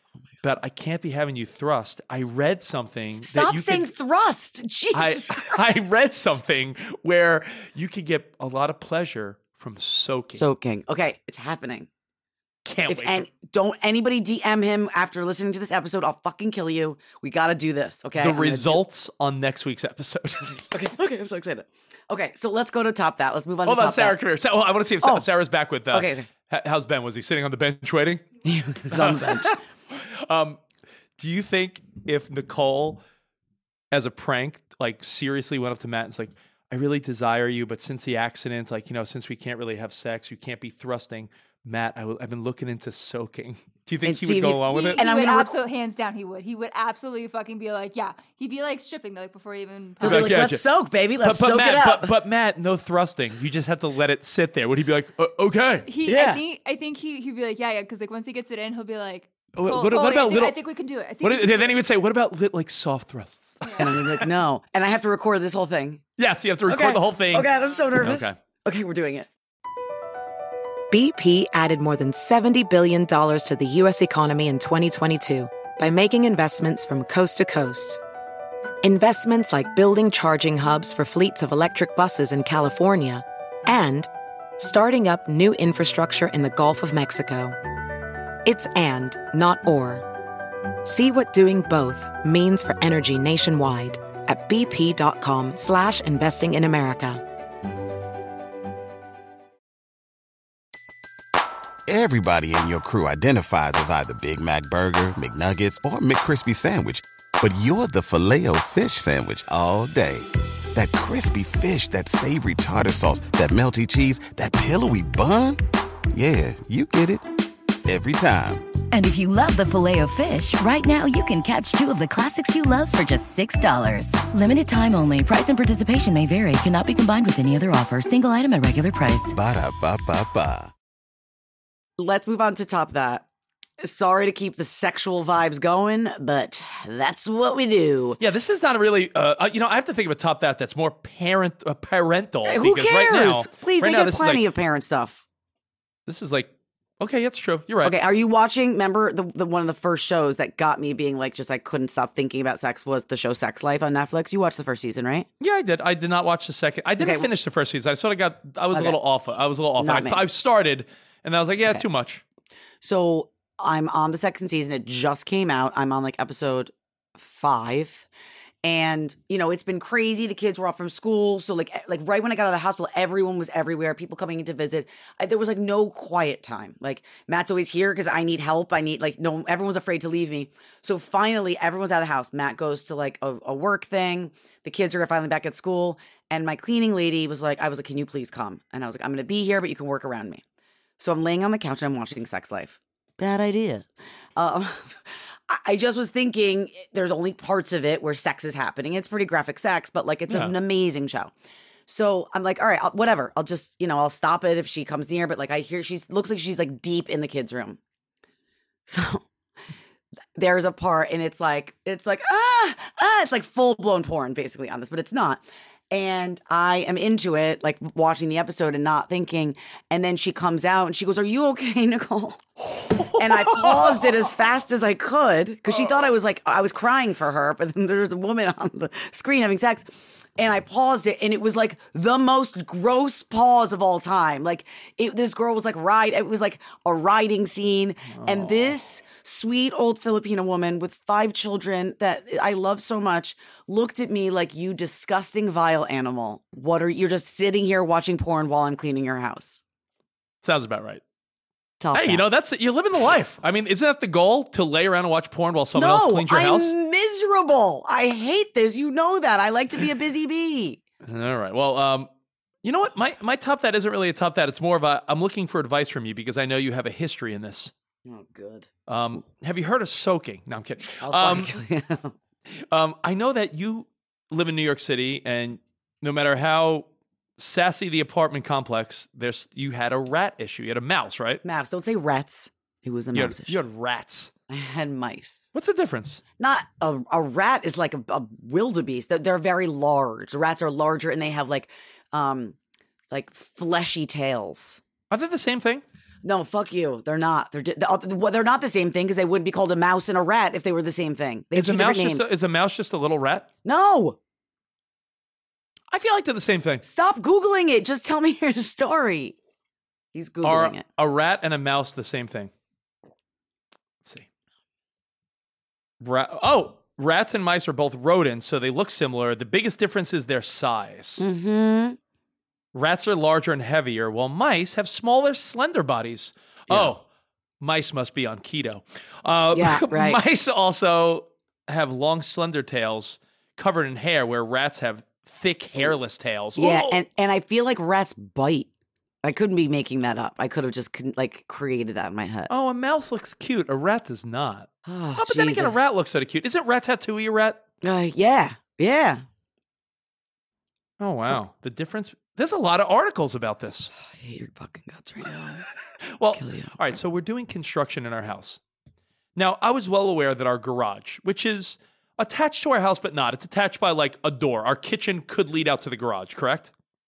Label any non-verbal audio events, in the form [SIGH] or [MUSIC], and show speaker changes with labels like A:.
A: but I can't be having you thrust. I read something. that
B: Stop
A: you
B: saying
A: could-
B: thrust.
A: I,
B: Jesus.
A: [LAUGHS] I read something where you could get a lot of pleasure from soaking.
B: Soaking. Okay, it's happening.
A: can't
B: If eh,
A: wait.
B: and
A: to-
B: don't anybody DM him after listening to this episode, I'll fucking kill you. We gotta do this. Okay.
A: the
B: I'm gonna do-
A: results on next week's episode.
B: [LAUGHS]
A: [LAUGHS]
B: Okay. Okay. I'm so excited. Okay. So let's go to top that. Let's move on.
A: Hold
B: to
A: on,
B: top
A: Sarah.
B: That.
A: Career. Sa- oh, I want to see if Sa-
B: Oh.
A: Sarah's back with. Uh,
B: Okay, okay.
A: h- how's Ben? Was he sitting on the bench
B: [LAUGHS]
A: waiting?
B: It's on the bench.
A: [LAUGHS] Um, do you think if Nicole, as a prank, like seriously went up to Matt and's like, "I really desire you, but since the accident, like you know, since we can't really have sex, you can't be thrusting." Matt, i w- I've been looking into soaking. Do you think
B: And
A: he
B: see
A: would
B: if
A: go
B: you-
A: along with
C: He,
A: it?
B: And
C: he
B: I'm
C: would
B: gonna rec-
C: absolutely, hands down, he would. He would absolutely fucking be like, yeah. He'd be like stripping, like before he even.
B: He'll be
A: Okay,
B: like,
A: gotcha.
B: let's soak, baby. Let's
A: but, but
B: soak
A: Matt,
B: it up.
A: But, but Matt, no thrusting. You just have to let it sit there. Would he be like, "Uh, okay?
C: He,
B: Yeah.
C: I think, I think he, he'd be like, yeah, yeah, because like once he gets it in, he'll be like,
A: Oh, what-
C: "Cool,
A: what
C: cool,
A: about
C: yeah, I think-
A: little-
C: I think we can do it. I think
A: What
C: we
A: if-
C: can do
A: then he
C: it."
A: would say, "What about lit, like soft thrusts?"
B: and I'm like, no. And I have to record this whole thing.
A: yes, you have to record the whole thing.
B: Oh god, I'm so nervous.
A: Okay.
B: Okay. we're doing it.
D: BP added more than $70 billion to the U.S. economy in 2022 by making investments from coast to coast. Investments like building charging hubs for fleets of electric buses in California and starting up new infrastructure in the Gulf of Mexico. It's and, not or. See what doing both means for energy nationwide at bp.com slash investing in America.
E: Everybody in your crew identifies as either Big Mac Burger, McNuggets, or McCrispy Sandwich. But you're the filet fish Sandwich all day. That crispy fish, that savory tartar sauce, that melty cheese, that pillowy bun. Yeah, you get it. Every time.
F: And if you love the filet of fish, right now you can catch two of the classics you love for just $6. Limited time only. Price and participation may vary. Cannot be combined with any other offer. Single item at regular price.
E: Ba-da-ba-ba-ba.
B: Let's move on to top that. Sorry to keep the sexual vibes going, but that's what we do.
A: Yeah, this is not really. Uh, uh, you know, I have to think of a top that that's more parent uh, parental.
B: Who
A: because
B: cares?
A: Right now,
B: Please,
A: right
B: they
A: now,
B: get
A: this
B: plenty
A: is like,
B: of parent stuff.
A: This is like, okay, that's true. You're right.
B: Okay, are you watching? Remember the, the one of the first shows that got me being like, just I couldn't stop thinking about sex was the show Sex Life on Netflix. You watched the first season, right?
A: Yeah, I did. I did not watch the second. I didn't
B: Okay, well-
A: finish the first season. I sort of got. I was a
B: Okay.
A: little off. I was a little off.
B: Not
A: I,
B: me.
A: I started, and I was like, yeah,
B: Okay.
A: too much.
B: So I'm on the second season. It just came out. I'm on like episode five. And you know it's been crazy. The kids were off from school, so like e, like right when I got out of the hospital, everyone was everywhere. People coming in to visit. I, there was like no quiet time. Like Matt's always here because I need help. I need like no. Everyone's afraid to leave me. So finally, everyone's out of the house. Matt goes to like a, a work thing. The kids are finally back at school, and my cleaning lady was like, I was like, can you please come? And I was like, I'm gonna be here, but you can work around me. So I'm laying on the couch and I'm watching Sex Life. Bad idea. Um, [LAUGHS] I- I just was thinking eh, there's only parts of it where sex is happening. It's pretty graphic sex, but like it's
A: Yeah.
B: an amazing show. So I'm like, all right, I'll, whatever. I'll just, you know, I'll stop it if she comes near. But like, I hear she's looks like she's like deep in the kids' room. [LAUGHS] So there's a part, and it's like, it's like ah ah, it's like full blown porn basically on this, but it's not. And I am into it, like watching the episode and not thinking. And then she comes out and she goes, "Are you okay, Nicole?" and I paused it as fast as I could because she thought I was like I was crying for her, but then there was a woman on the screen having sex, and I paused it, and it was like the most gross pause of all time. Like it, this girl was like ride, it was like a riding scene, and this sweet old Filipino woman with five children that I love so much looked at me like you disgusting vile animal. What are you're just sitting here watching porn while I'm cleaning your house?
A: Sounds about right.
B: Top
A: Hey, you
B: that.
A: know that's you're living the life. I mean, isn't that the goal to lay around and watch porn while someone else cleans your
B: I'm
A: house?
B: miserable. I hate this. You know that. I like to be a busy bee.
A: All right. Well, um, you know what? My my top that isn't really a top that. It's more of a I'm looking for advice from you because I know you have a history in this.
B: Oh, good.
A: Um, have you heard of soaking? No, I'm kidding.
B: I'll
A: Um,
B: fucking kill you. [LAUGHS]
A: um, I know that you live in New York City, and no matter how sassy the apartment complex, there's you had a rat issue. You had a mouse, right?
B: mouse. Don't say rats. It was a
A: You
B: mouse.
A: had, you had rats.
B: I had mice.
A: What's the difference?
B: Not a, a rat is like a, a wildebeest. They're, they're very large. Rats are larger and they have like, um, like fleshy tails.
A: Are they the same thing?
B: No, fuck you. They're not. They're di- well, they're not the same thing because they wouldn't be called a mouse and a rat if they were the same thing. They have
A: Is a
B: two
A: mouse
B: different
A: just
B: names.
A: a, is a mouse just a little rat?
B: no,
A: I feel like they're the same thing.
B: stop googling it. Just tell me [LAUGHS] your story. He's googling
A: Are
B: it.
A: a rat and a mouse the same thing? Let's see. Ra- oh, rats and mice are both rodents, so they look similar. The biggest difference is their size.
B: Mm-hmm.
A: Rats are larger and heavier, while mice have smaller, slender bodies. Oh, mice must be on keto. Uh, [LAUGHS]
B: Yeah, right.
A: Mice also have long, slender tails covered in hair, where rats have thick, hairless tails. Oh,
B: Yeah,
A: Ooh.
B: and and I feel like rats bite. I couldn't be making that up. I could have just con- like created that in my head.
A: oh, a mouse looks cute. A rat does not.
B: Oh,
A: Oh, but then again, a
B: Jesus.
A: rat looks sort of cute. Isn't Rat Tattooey a rat?
B: Uh, yeah, yeah.
A: Oh wow, the difference. There's a lot of articles about this.
B: I hate your fucking guts right now. [LAUGHS]
A: Well,
B: Kill you.
A: all right. So we're doing construction in our house. Now I was well aware that our garage, which is attached to our house but not, it's attached by like a door. Our kitchen could lead out to the garage, correct?